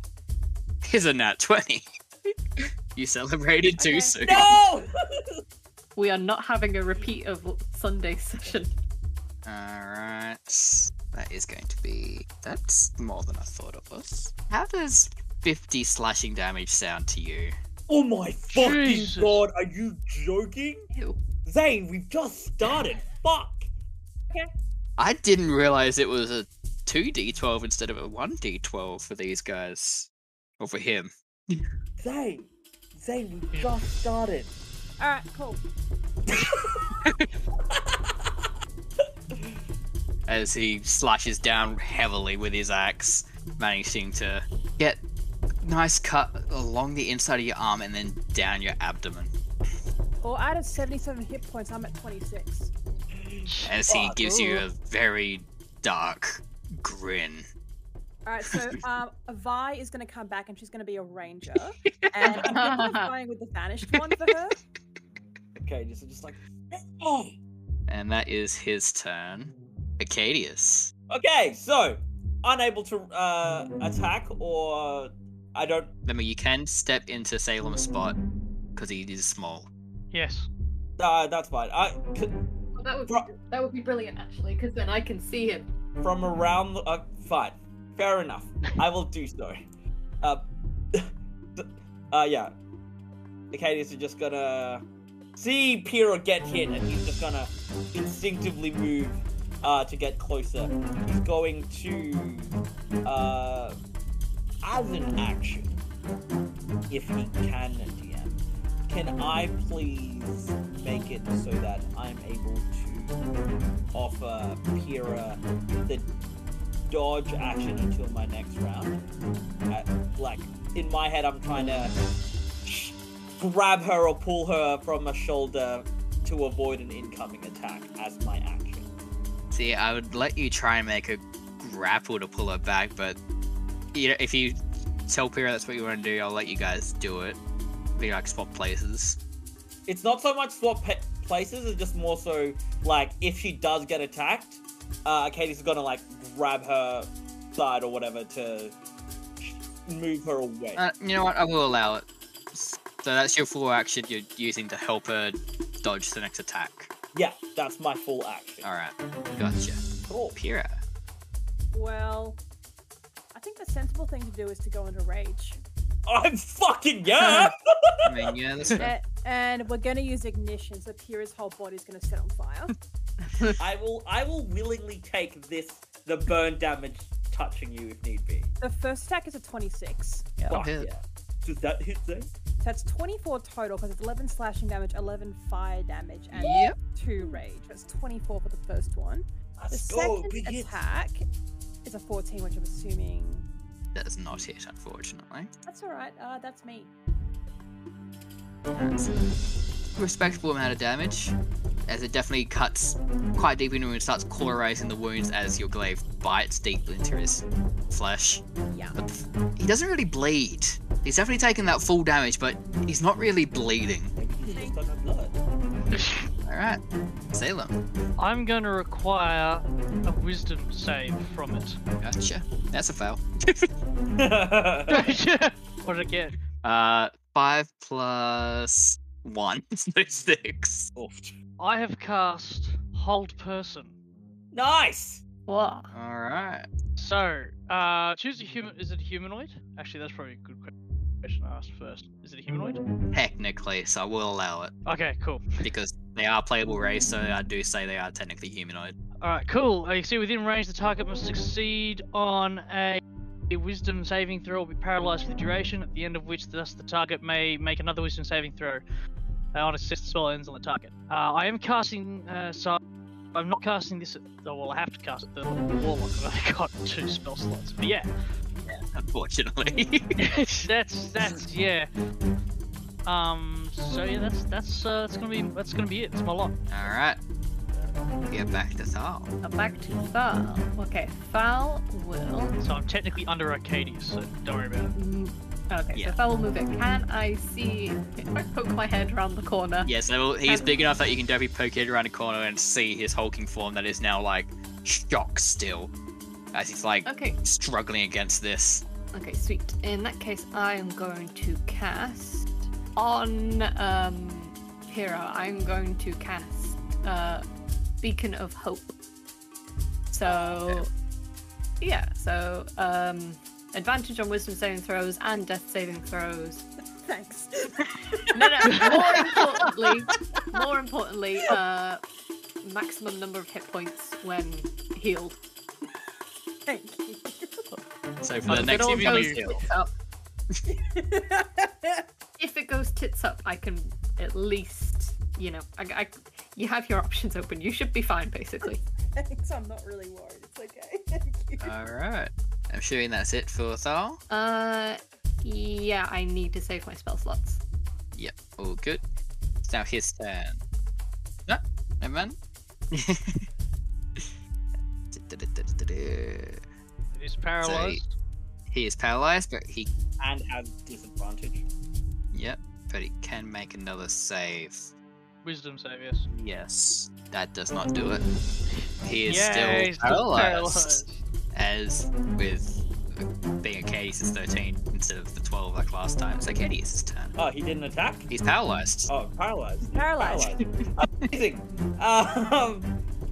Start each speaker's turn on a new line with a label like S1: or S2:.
S1: is a nat 20 you celebrated too
S2: Okay.
S1: soon
S3: No!
S4: We are not having a repeat of Sunday session.
S1: all right that is going to be that's more than i thought it was how does 50 slashing damage sound to you
S3: oh my fucking
S5: Jesus.
S3: god, are you joking?
S1: Ew.
S3: Zane, we've just started. Fuck.
S1: I didn't realize it was a 2d12 instead of a 1d12 for these guys. Or for him.
S3: Zane, Zane, we
S5: Yeah.
S3: just started.
S2: Alright, cool.
S1: As he slashes down heavily with his axe, managing to get nice cut along the inside of your arm and then down your abdomen.
S2: Well, out of 77 hit points, I'm at 26.
S1: As he
S3: Fuck.
S1: gives you a very dark grin.
S2: Alright, so um, Vi is going to come back and she's going to be a ranger. and I'm definitely going with the vanished one for her.
S3: Okay, just just like oh.
S1: And that is his turn. Acadius.
S3: Okay, so unable to uh, attack or I don't.
S1: Remember, you can step into Salem's spot because he is small.
S5: yes.
S3: Uh, that's fine. I c-
S4: That would
S3: be-
S4: that would be brilliant actually, because then I can see him.
S3: from around the uh, fine. Fair enough. I will do so. Uh, uh yeah. Acadius is just gonna see Pyrrha get hit, and he's just gonna instinctively move uh, to get closer. He's going to, uh, as an action, if he can, DM, can I please make it so that I'm able to offer Pyrrha the dodge action until my next round? I, like, in my head, I'm trying to sh- grab her or pull her from a shoulder to avoid an incoming attack as my action.
S1: See, I would let you try and make a grapple to pull it back, but you know, if you tell Pyrrha that's what you want to do, I'll let you guys do it. We like swap places.
S3: It's not so much swap pe- places, it's just more so like if she does get attacked, uh, Katie's gonna like grab her side or whatever to move her away.
S1: Uh, you know what? I will allow it. So that's your full action you're using to help her dodge the next attack.
S3: yeah, that's my full action.
S1: All right, gotcha.
S3: Cool.
S1: Pyrrha.
S2: Well, I think the sensible thing to do is to go into rage.
S3: I'm fucking yeah.
S1: I mean, yeah, that's right.
S2: A- and we're going to use ignition, so Pyrrha's whole body's going to set on fire.
S3: I will. I will willingly take this. The burn damage touching you if need be.
S2: the first attack is a 26.
S1: Yeah, I'll
S3: Fuck
S1: hit.
S3: yeah. Does that hit thing?
S2: So that's 24 total because it's 11 slashing damage, 11 fire damage, and
S1: Yep.
S2: 2 rage. That's 24 for the first one. The
S3: Let's go.
S2: second
S3: Big hit.
S2: attack is a 14, which I'm assuming.
S1: That is not hit, unfortunately.
S2: That's alright, uh, that's me.
S1: That's a respectable amount of damage, as it definitely cuts quite deep into him and starts cauterizing the wounds as your glaive bites deep into his flesh.
S2: Yeah.
S1: But th- he doesn't really bleed. He's definitely taken that full damage, but he's not really bleeding.
S3: Maybe you just don't have blood.
S1: All right, Salem,
S5: I'm going to require a wisdom save from it.
S1: gotcha. That's a fail.
S5: what did I get?
S1: Uh, five plus one, so six.
S3: Oof.
S5: I have cast Hold Person.
S3: Nice.
S4: What?
S1: All right.
S5: So, uh, choose a human. Is it a humanoid? Actually, that's probably a good que- question I asked first. Is it a humanoid?
S1: Technically, so I will allow it
S5: Okay, cool.
S1: because they are playable race, so I do say they are technically humanoid.
S5: All right, cool. Uh, you see, within range, the target must succeed on a a Wisdom saving throw or be paralyzed for the duration. At the end of which, thus the target may make another Wisdom saving throw. Uh, on a success, the spell ends on the target. Uh, I am casting, uh, so I'm not casting this. At, oh, well, I have to cast it. The warlock. I've only got two spell slots. But yeah,
S1: Unfortunately,
S5: that's that's yeah. Um. So yeah, that's that's uh, that's gonna be that's gonna be it. It's my lot.
S1: all right. Get back to Thal.
S4: Uh, Back to Val. Okay, Val will.
S5: So I'm technically under Arcadia, so don't worry about it.
S4: Mm, Okay,
S1: Yeah.
S4: so Val will move it. Can I see? Can I poke my head around the corner?
S1: Yeah, so he's
S4: Um,
S1: big enough that you can definitely poke it around a corner and see his hulking form that is now like shock still, as he's like
S4: Okay.
S1: struggling against this.
S4: Okay, sweet. In that case, I am going to cast on um, Hero. I'm going to cast uh, Beacon of Hope. So, yeah. So, um, advantage on Wisdom saving throws and Death saving throws.
S2: Thanks.
S4: No, no. More importantly, more importantly, uh, maximum number of hit points when healed.
S2: Thank you.
S1: So for
S5: Oh,
S1: the
S5: if it
S1: next
S5: all
S1: few
S5: goes
S1: minutes,
S4: Tits up. if it goes tits up, I can at least, you know, I, I- you have your options open. You should be fine, basically.
S2: Thanks, I'm not really worried. It's okay. Thank you.
S1: All right. I'm assuming that's it for Thal.
S4: Uh, yeah, I need to save my spell slots.
S1: Yep, all good. It's now his turn. No, no man.
S5: It is paralyzed.
S1: he is paralyzed, but he
S3: And has disadvantage.
S1: yep, but he can make another save.
S5: Wisdom save, yes.
S1: Yes, that does not do it. He is
S5: Yay,
S1: still paralyzed, as with being Acades is 13 instead of the 12 like last time. So Acades is turn.
S3: Oh, he didn't attack.
S1: He's paralyzed.
S3: Oh, paralyzed.
S2: Paralyzed.
S3: Amazing. Um,